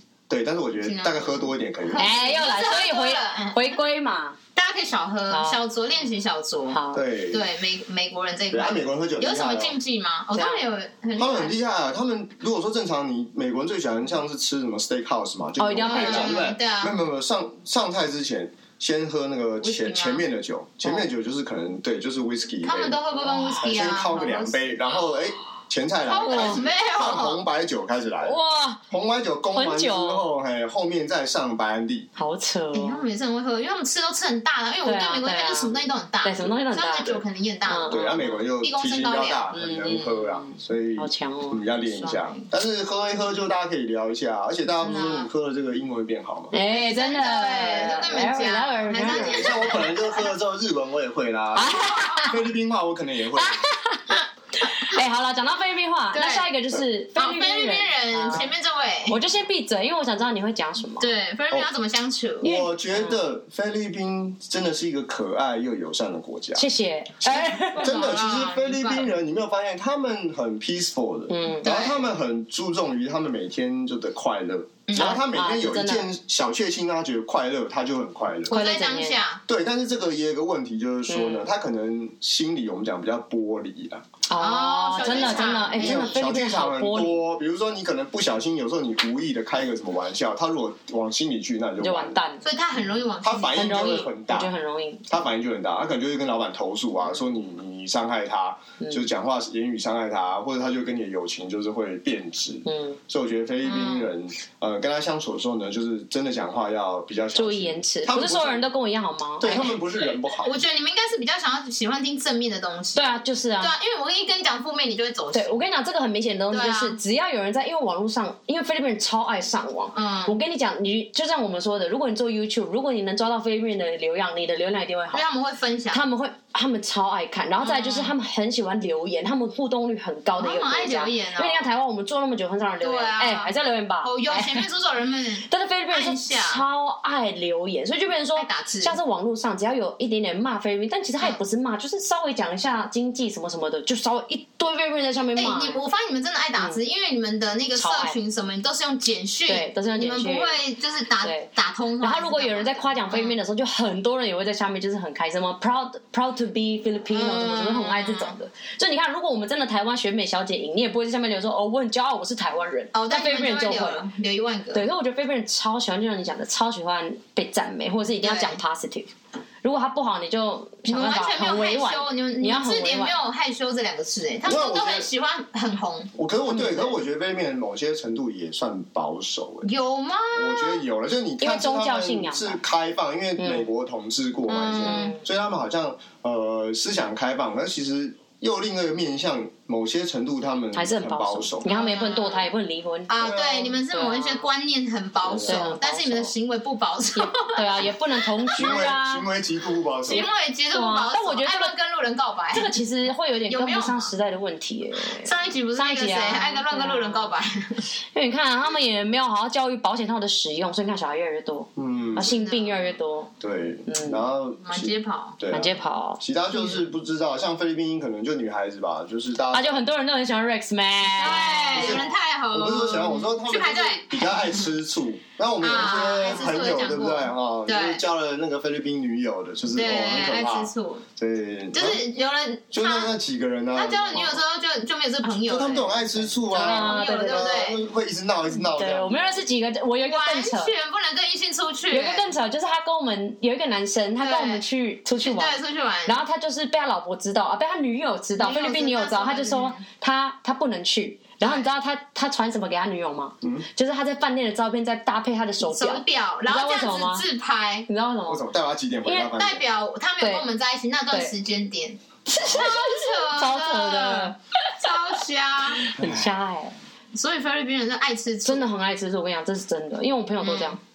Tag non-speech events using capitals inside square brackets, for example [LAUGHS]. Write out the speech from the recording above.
对，但是我觉得尽量大概喝多一点可以。哎，又来，嗯不是所以喝多了回嗯回归嘛，大家可以少喝好，小酌练习小酌。好，对对美美国人这一对，块啊，美国人喝酒很厉有害什哦么禁忌吗？哦，这样他们有很他们很害。厉害啊！他们如果说正常，你美国人最喜欢像是吃什么 steakhouse 嘛，就哦一定要配牛排酒嘛对不嗯对啊没有没有没有，上上菜之前先喝那个前 Whisky 吗前面的酒，前面的酒就是可能对，就是 whisky 一类他们都喝波本 whisky 先啊，泡个两杯，然后哎前菜来泡了，开两始杯放红哦，白酒开始来了，哇，红白酒供完之后，嘿，后面再上白兰地，好扯哎他哦。们也是很会喝，因为他们吃都吃很大的，因为我对对啊美国人对啊就什么东西都很大，对什么东西都很大所以他们的酒可能也很大嗯。对，然啊后美国人又一公体升型比高较粱大，很能喝啊嗯，所以好强哦嗯要练一下爽。但是喝一喝就大家可以聊一下，而且大家不是说真的啊你喝了这个英文会变好吗？哎，真的，哎就跟你们讲哎还是要对像我本来就喝了之后，日文我也会啦， [LAUGHS] 菲律宾话我可能也会。啊哎，好了，讲到菲律宾话，对那下一个就是好，菲菲律律宾宾人嗯人，啊前面这位，我就先闭嘴，因为我想知道你会讲什么。对，菲律宾要怎么相处？为我觉得菲律宾真的是一个可爱又友善的国家。谢 [LAUGHS] 谢。哎，真的，干其嘛实啦菲律宾人，你没有发现他们很 peaceful 的，嗯然后对他们很注重于他们每天就的快乐，然后他每啊天有是真一的件小确幸，让他觉得快乐，他就很快乐。活在当下，对，但是这个也有个问题，就是说呢嗯，他可能心里我们讲比较玻璃啊，哦，真的真的，哎，真的菲律小宾剧人场好很玻璃，多，比如说你可能不小心，有时候你无意的开个什么玩笑，他如果往心里去，那你就就完。蛋了，所以他很容易往心他里反很应就容易，会我很大觉，得很容易。他反应就很大，他可能就会跟老板投诉啊，说你你伤害他，嗯就是讲话言语伤害他，或者他就跟你的友情就是会变质。嗯，所以我觉得菲律宾人，呃，跟他相处的时候呢，就是真的讲话要比较小心注意言辞，他不们是所有人都跟我一样好吗？哎对他们不是人不好，我觉得你们应该是比较想要喜欢听正面的东西，对啊，就是啊对。啊，因为我一跟你讲负面，你就会走心对，。我跟你讲，这个很明显的东西对就啊是，只要有人在，因为网络上，因为菲律宾人超爱上网。嗯我跟你讲，你就像我们说的，如果你做 YouTube，如果你能抓到菲律宾人的流量，你的流量一定会好因为。他们会分享，他们会，他们超爱看，然后再来就是他们很喜欢留言，他们互动率很高的一个他国们家。爱留言哦因为你看台湾，我们做那么久，很少人留言，对啊哎、还在留言吧？哎哦哟，前面出走 [LAUGHS] 人们，但是菲律宾按人一是下超爱留言，所以就变成说爱打，字嗯像是网络上只要有一点点骂菲律宾，但其实他也不是骂，就是稍微讲一下经济什么什么的，就稍微一堆菲律宾人在上面哎、骂、你我发现你们真的爱打字，因为你们的那个社群什么，你都是用简讯，嗯对都是用简讯你们不会就是打对打通。然后如果有人在夸奖菲律宾的时候，就很多人也会在下面就是很开心嘛，proud proud to be Filipino 嗯什么什么，很爱这种的。就你看，如果我们真的台湾选美小姐赢，你也不会在下面留说哦，我很骄傲我是台湾人。哦，但但菲律你宾人们就就会会。留留一万个，对，所以我觉得菲律宾人超喜欢，就像你讲的，超喜欢被赞美，或者是一定要讲 positive。如果他不好，你就你想们办完法全没很有委害婉羞，，你们你要们很字委典没婉。有害羞这两个字，哎，他们不然我都觉得很喜欢很红，我可是我对，可是我觉得菲律宾人某些程度也算保守、欸，有吗？我觉得有了，就是你因为看宗教信他仰们是吧开放，因为美国统治过嘛以前，嗯所以他们好像呃思想开放，但其实又另外一个面向，某些程度他们还是很很保守守。。你看，他们也不能堕胎，也不能离婚，啊，对啊对，你们是某一些观念很保对啊很保守守，但是你们的行为不保守，对啊，也不能同居行为啊行。为极度不保守行，为其实不保对守啊。但我觉得这爱个乱跟路人告白，这个其实会有点跟不上时代的问题耶、上一集不是那上一个集谁啊爱跟乱跟路人告白，因为你看、啊、他们也没有好好教育保险套的使用，所以你看小孩越来越多，嗯啊，，嗯性病越来越多，对，然后满其街跑。对啊满街跑。其他就是不知道，像菲律宾可能就女孩子吧，就是大家嗯啊，就很多人都很喜欢 Rex 对，有 man，人太好我了。不是说喜嗯欢，我说他们去排队比较爱 [LAUGHS] 吃醋。然后我们有啊一些朋友，对不对？哈，就是交了那个菲律宾女友的，就是对，哦爱很可怕吃。醋，对，就是有人就那他那几个人啊，他交了女友之后就就没有这个朋友就了，他们都很爱吃醋啊，对啊对对对会会一直闹一直闹这对，我样。们认识几个，我有一个完更扯，全不能跟异性出去，欸有一个更扯，就是他跟我们有一个男生，他跟对我们去出去玩，对出去玩，然后他就是被他老婆知道啊，被他女友知道，女友菲律宾女友知道，知道他就菲律说宾他他不能去。然后你知道他他传什么给他女友吗？就是他在饭店的照片，再搭配他的手表手。表，你然知道后为这什么吗样子自拍，你知道为什么我吗？怎么带他几点回因家为饭店？代表他没有跟我们在一起那段时间点，超超扯的，，超瞎。很瞎哎、所以菲律宾人是爱吃醋，真的很爱吃醋。我跟你讲，这是真的，因为我朋友都这样，